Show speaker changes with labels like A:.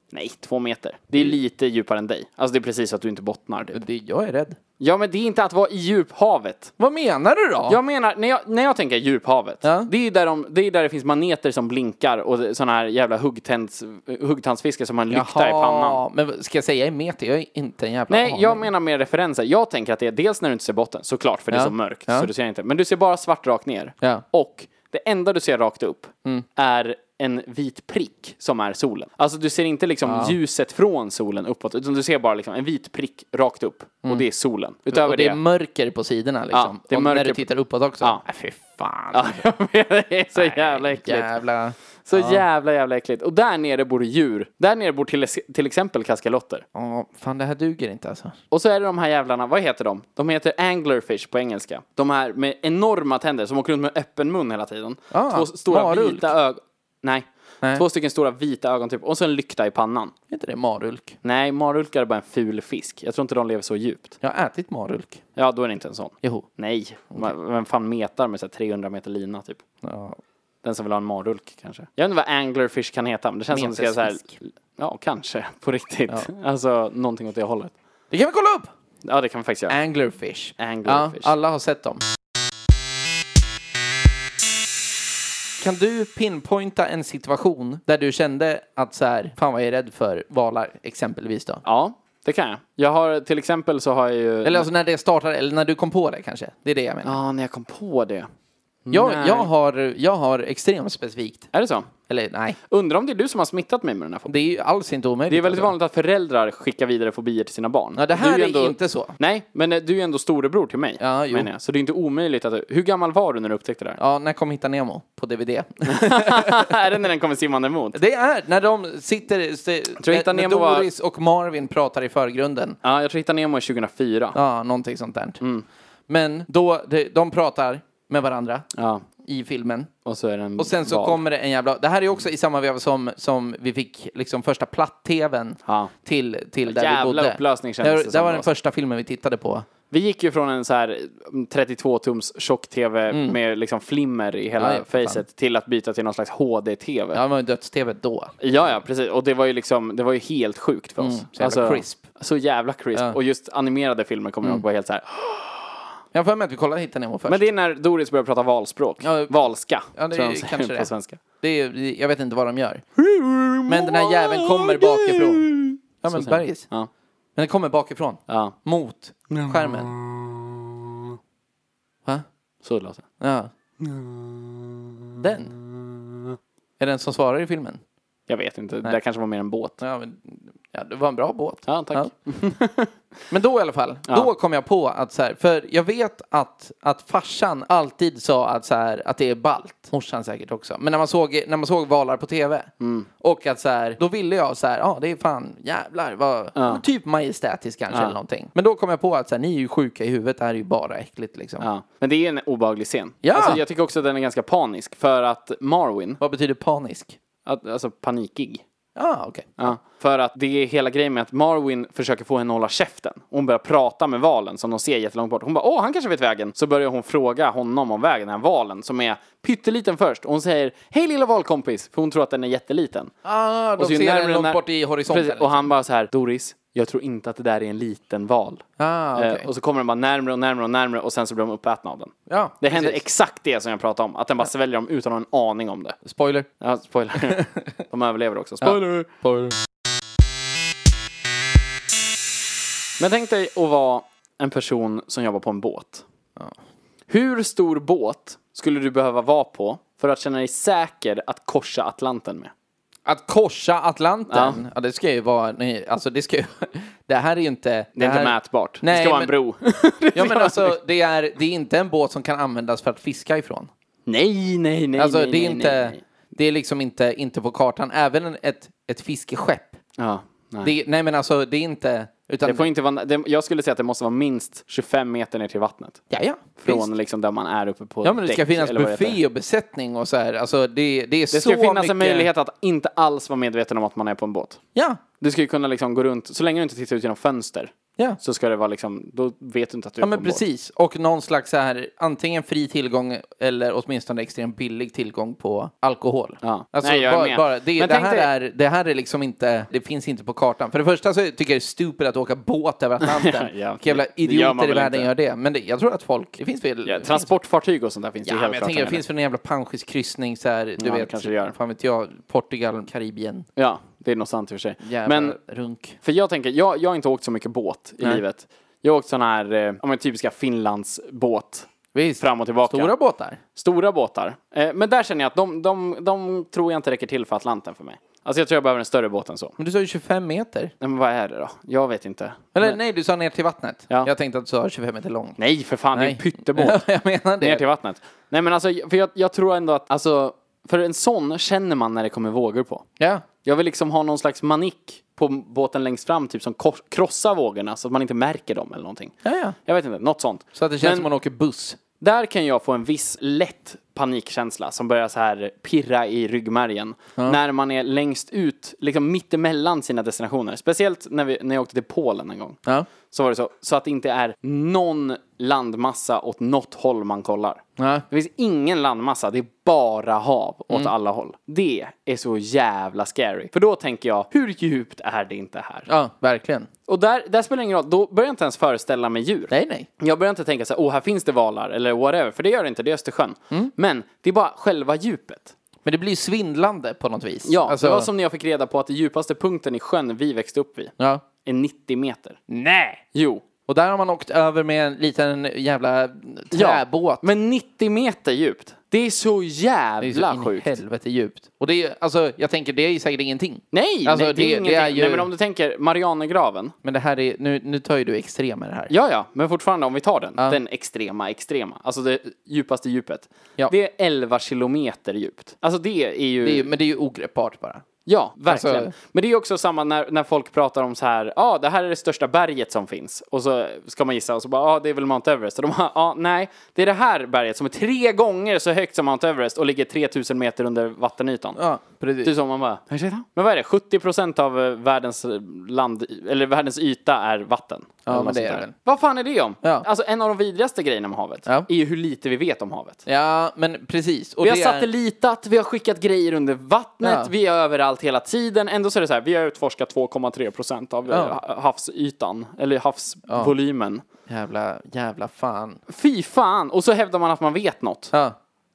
A: Nej, två meter. Det
B: Mm.
A: är lite djupare än dig. Alltså det är precis så att du inte bottnar. Typ.
B: Det, jag är rädd.
A: Ja, men det är inte att vara i djuphavet.
B: Vad menar du då?
A: Jag menar, när jag, när jag tänker djuphavet,
B: Ja.
A: det, är ju där de, det är där det finns maneter som blinkar och sådana här jävla huggtänds, huggtandsfiskar som har en lykta i pannan.
B: Men vad- ska jag säga i meter? Jag är inte en jävla
A: Nej,
B: aning.
A: jag menar mer referenser. Jag tänker att det är dels när du inte ser botten, såklart, för det är
B: Ja.
A: så mörkt,
B: Ja.
A: så du ser inte. Men du ser bara svart rakt ner.
B: Ja.
A: Och det enda du ser rakt upp
B: Mm.
A: är en vit prick som är solen. Alltså du ser inte liksom ljuset från solen uppåt, utan du ser bara liksom en vit prick rakt upp. Och det är solen. Utöver
B: Mm. Och det är mörker på sidorna liksom.
A: det är
B: och
A: mörker
B: när du
A: på-
B: tittar uppåt också.
A: Ja.
B: Nej, fy fan.
A: Ja, jag vet, det är så jävla äckligt.
B: Jävla...
A: Så jävla, jävla äckligt. Och där nere bor det djur. Där nere bor till, till exempel kaskalotter.
B: Ja, fan det här duger inte alltså.
A: Och så är det de här jävlarna, vad heter de? De heter anglerfish på engelska. De här med enorma tänder som åker runt med öppen mun hela tiden.
B: Ah,
A: Två s- stora
B: marulk.
A: vita ögon. Nej.
B: Nej.
A: Två stycken stora vita ögon typ. Och så en lykta i pannan.
B: Är inte det marulk?
A: Nej, marulkar är bara en ful fisk. Jag tror inte de lever så djupt.
B: Jag har ätit marulk.
A: Ja, då är det inte en sån.
B: Jo.
A: Nej. Ma- Vem fan metar med så här 300 meter lina typ?
B: Ja.
A: Den som vill ha en marulk kanske. Jag vet inte vad anglerfish kan heta, men det känns som att det ska så här... Ja, kanske. På riktigt. Alltså, någonting åt det hållet.
B: Det kan vi kolla upp!
A: Ja, det kan vi faktiskt göra.
B: Anglerfish.
A: Anglerfish.
B: Ja, alla har sett dem. Kan du pinpointa en situation där du kände att så här, fan vad jag är rädd för valar exempelvis då?
A: Ja, det kan jag. Jag har till exempel så har jag ju...
B: Eller alltså när det startade, eller när du kom på det kanske? Det är det jag menar.
A: Ja, när jag kom på det.
B: jag,
A: nej.
B: jag, har, jag har extremt specifikt,
A: Är det så?
B: eller nej,
A: Undrar om det är du som har smittat mig med den här fobier.
B: det är ju alls inte omöjligt.
A: Det är väldigt
B: alltså.
A: vanligt att föräldrar skickar vidare fobier till sina barn.
B: Ja, det här
A: Du ju
B: är inte så.
A: Nej, men eh, du är ju ändå storebror till mig.
B: Ja, jo.
A: menar jag. Så det är inte omöjligt att... Hur gammal var du när du upptäckte det här?
B: Ja, när kom Hitta Nemo? På DVD.
A: är det när den kommer simmande emot?
B: det är när de sitter, se,
A: tror Hitta
B: när
A: Nemo var-
B: Doris och Marvin pratar i förgrunden.
A: Ja, jag tror jag hittade Nemo i 2004.
B: Ja, någonting sånt där.
A: Mm.
B: Men då, de, de pratar med varandra
A: Ja.
B: i filmen.
A: Och så är den
B: Och sen så
A: val.
B: kommer det en jävla... Det här är också i samma veva som, som vi fick liksom första platt-tvn
A: Ja.
B: till, till där
A: Jävla
B: vi bodde.
A: upplösning kändes det
B: det
A: som
B: var
A: då,
B: den
A: alltså.
B: första filmen vi tittade på.
A: Vi gick ju från en så här 32-tums tjock-tv med liksom flimmer i hela
B: Mm. Ja, ja, för
A: facet till att byta till någon slags HD-tv.
B: Ja, det var ju döds-tv då.
A: Ja, ja, precis. Och det var ju liksom, det var ju helt sjukt för oss.
B: så Mm. jävla crisp. Mm.
A: Så jävla crisp. Och just animerade filmer kommer jag ihåg var helt så här.
B: Jag har för mig att vi kollade Hitta Nemo först.
A: Men det är när Doris börjar prata valspråk.
B: Ja,
A: Valska.
B: Ja, det
A: tror jag
B: är
A: de säger
B: kanske
A: på
B: det.
A: svenska.
B: Det är, jag vet inte vad de gör. Men den här jäveln kommer bakifrån. Ja, men bergis.
A: Ja.
B: Men den kommer bakifrån.
A: Ja,
B: Mot skärmen. Va?
A: så låter det.
B: Ja. Den? Är den som svarar i filmen?
A: Jag vet inte. Det där kanske var mer en båt.
B: Ja, men, ja det var en bra båt.
A: Ja, tack.
B: Men då i alla fall, då kom jag på att så här, för jag vet att, att farsan alltid sa att, så här, att det är balt. Morsan säkert också. Men när man såg, när man såg valar på tv
A: Mm.
B: och att så här, då ville jag så här, ja ah, det är fan jävlar vad, typ majestätiskt kanske eller någonting. Men då kom jag på att så här, ni är ju sjuka i huvudet, det här är ju bara äckligt liksom.
A: Ja. Men det är en obehaglig scen.
B: Ja!
A: Alltså, jag tycker också att den är ganska panisk. För att Marwin,
B: Vad betyder panisk?
A: att, alltså panikig.
B: Ja, ah, okej.
A: Ja, för att det är hela grejen med att Marwin försöker få henne att hålla käften. Hon börjar prata med valen som de ser jättelångt bort. Hon bara åh, han kanske vet vägen. Så börjar hon fråga honom om vägen, den här valen som är pytteliten först. Och hon säger hej lilla valkompis, för hon tror att den är jätteliten.
B: Ah, de
A: ju
B: ser
A: närmare
B: den långt
A: när-
B: bort i horisonten. liksom.
A: Precis, och han bara så här, Doris, jag tror inte att det där är en liten val.
B: Ah, okej.
A: Eh, och så kommer den bara närmre och närmre och närmre och sen så blir de uppätna av den.
B: Ja,
A: det händer
B: precis.
A: exakt det som jag pratade om, att den bara sväljer dem utan att ha en aning om det.
B: Spoiler.
A: Ja, spoiler. de överlever också. Spoiler!
B: Spoiler.
A: Men tänk dig att vara en person som jobbar på en båt. Hur stor båt skulle du behöva vara på för att känna dig säker att korsa Atlanten med?
B: Att korsa Atlanten, ja. det ska ju vara, nej, alltså det ska ju, det här är ju inte... Det,
A: Det är
B: här,
A: inte mätbart. det
B: Nej,
A: ska vara en
B: men-
A: bro.
B: Ja men alltså, det är, det är inte en båt som kan användas för att fiska ifrån.
A: nej, nej, nej.
B: Alltså
A: nej,
B: det är
A: nej,
B: inte,
A: Nej, nej.
B: det är liksom inte, inte på kartan. Även en- ett, ett fiskeskepp.
A: Ja, nej. Det,
B: Det, nej men alltså, det är inte, utan...
A: får inte vara, det, jag skulle säga att det måste vara minst 25 meter ner till vattnet.
B: ja, ja,
A: Från
B: visst.
A: liksom där man är uppe på
B: Ja men det ska
A: däck,
B: finnas
A: eller vad det heter.
B: buffé och besättning och så här. Alltså det, det är så
A: Det ska ju finnas
B: mycket...
A: en möjlighet att inte alls vara medveten om att man är på en båt.
B: Ja,
A: Du ska ju kunna liksom gå runt, så länge du inte tittar ut genom fönster.
B: Ja.
A: Så ska det vara liksom, då vet du inte att du
B: Ja
A: är
B: men
A: på en båt.
B: precis, och någon slags så här, antingen fri tillgång eller åtminstone extremt billig tillgång på alkohol.
A: Ja.
B: Alltså,
A: Nej, jag är
B: bara,
A: med.
B: Bara, det,
A: Men
B: det,
A: tänk
B: här
A: dig-
B: är, det här är liksom inte, det finns inte på kartan. För det första så tycker jag det är stupid att åka båt över Atlanten.
A: Ja,
B: Vilka jävla
A: det gör
B: idioter
A: man
B: i
A: väl
B: världen
A: inte.
B: gör det. Men det, jag tror att folk, det finns väl...
A: Ja,
B: det finns-
A: transportfartyg och sånt där finns
B: Ja,
A: det
B: men
A: helt
B: jag
A: klart
B: tänker det
A: använder.
B: finns väl en jävla panschyskryssning så här, du
A: Ja, det
B: vet,
A: kanske det gör.
B: fan vet jag, Portugal, Karibien,
A: Ja, det är nog sant i och för sig.
B: jävla
A: Men
B: runk.
A: För jag tänker, jag, jag har inte åkt så mycket båt i
B: Nej.
A: livet. Jag har åkt sån här, eh, ja, men typiska Finlandsbåt.
B: Visst,
A: Fram och tillbaka.
B: stora båtar.
A: Stora båtar. Eh, men där känner jag att de, de, de tror jag inte räcker till för Atlanten för mig. Alltså jag tror jag behöver en större båt än så.
B: Men du sa ju 25 meter.
A: Nej, men vad är det då? Jag vet inte.
B: Eller nej, du sa ner till vattnet.
A: Ja.
B: Jag tänkte att du sa 25 meter lång.
A: Nej, för fan, det är en pyttebåt.
B: jag menar det.
A: Ner till vattnet. Nej, men alltså, för jag, jag tror ändå att, alltså, för en sån känner man när det kommer vågor på.
B: Ja.
A: Jag vill liksom ha någon slags manick på båten längst fram, typ som kor- krossar vågorna så att man inte märker dem eller någonting.
B: Ja, ja.
A: Jag vet inte, något sånt.
B: Så att det känns
A: Men-
B: som man åker buss.
A: Där kan jag få en viss lätt panikkänsla som börjar så här pirra i ryggmärgen. När man är längst ut, liksom mittemellan sina destinationer. Speciellt när, vi, när jag åkte till Polen en gång.
B: Ja.
A: Så var det så. Så att det inte är någon landmassa åt något håll man kollar.
B: Ja.
A: Det finns ingen landmassa, det är bara hav åt
B: Mm.
A: alla håll. Det är så jävla scary. För då tänker jag, hur djupt är det inte här?
B: Ja, verkligen.
A: Och där, där spelar det ingen roll, då börjar jag inte ens föreställa mig djur.
B: Nej, nej.
A: Jag börjar inte tänka så här, oh här finns det valar eller whatever, för det gör det inte, det är Östersjön.
B: Mm.
A: Men det är bara själva djupet.
B: Men det blir ju svindlande på något vis.
A: Ja,
B: Alltså-
A: det var som när jag fick reda på att den djupaste punkten i sjön vi växte upp vid
B: Ja.
A: är 90 meter. Nej! Jo.
B: Och där har man åkt över med en liten jävla träbåt.
A: Men 90 meter djupt. Det är så
B: det är så
A: jävla
B: in i
A: sjukt.
B: helvete djupt. Och det är, alltså, jag tänker det är ju säkert ingenting.
A: Nej,
B: Alltså,
A: nej,
B: det-
A: det, är ingenting.
B: det är ju-
A: Nej, men om du tänker Marianergraven.
B: Men det här är, nu, nu tar ju du extremer här.
A: Ja, ja, men fortfarande om vi tar den. Den extrema, extrema. Alltså det djupaste djupet.
B: Ja.
A: Det är 11 kilometer djupt. Alltså det är ju...
B: Det är, ju- men det är ju ogreppbart bara.
A: Ja, verkligen.
B: Alltså-
A: Men det är också samma när, när folk pratar om så här, ja, det här är det största berget som finns. Och så ska man gissa och så bara, ja, det är väl Mount Everest. Och de bara, ja, nej, det är det här berget som är tre gånger så högt som Mount Everest och ligger 3000 meter under vattenytan.
B: Ja, precis.
A: Det är som man bara, ursäkta? Men vad är det, 70 procent av eh, världens eh, land, eller världens yta är vatten? Eller
B: men
A: något
B: det
A: sånt
B: är
A: där.
B: det väl.
A: Vad fan är det om?
B: Ja.
A: Alltså en av de vidrigaste grejerna med havet
B: Ja.
A: är ju hur lite vi vet om havet.
B: Ja, men precis. Och
A: Vi har
B: det är,
A: satellitat, vi har skickat grejer under vattnet,
B: Ja.
A: vi är överallt hela tiden. Ändå så är det så här, vi har utforskat 2,3 procent av eh,
B: Ja.
A: havsytan, eller havsvolymen.
B: jävla, jävla fan.
A: Fy fan! Och så hävdar man att man vet något.
B: Ja,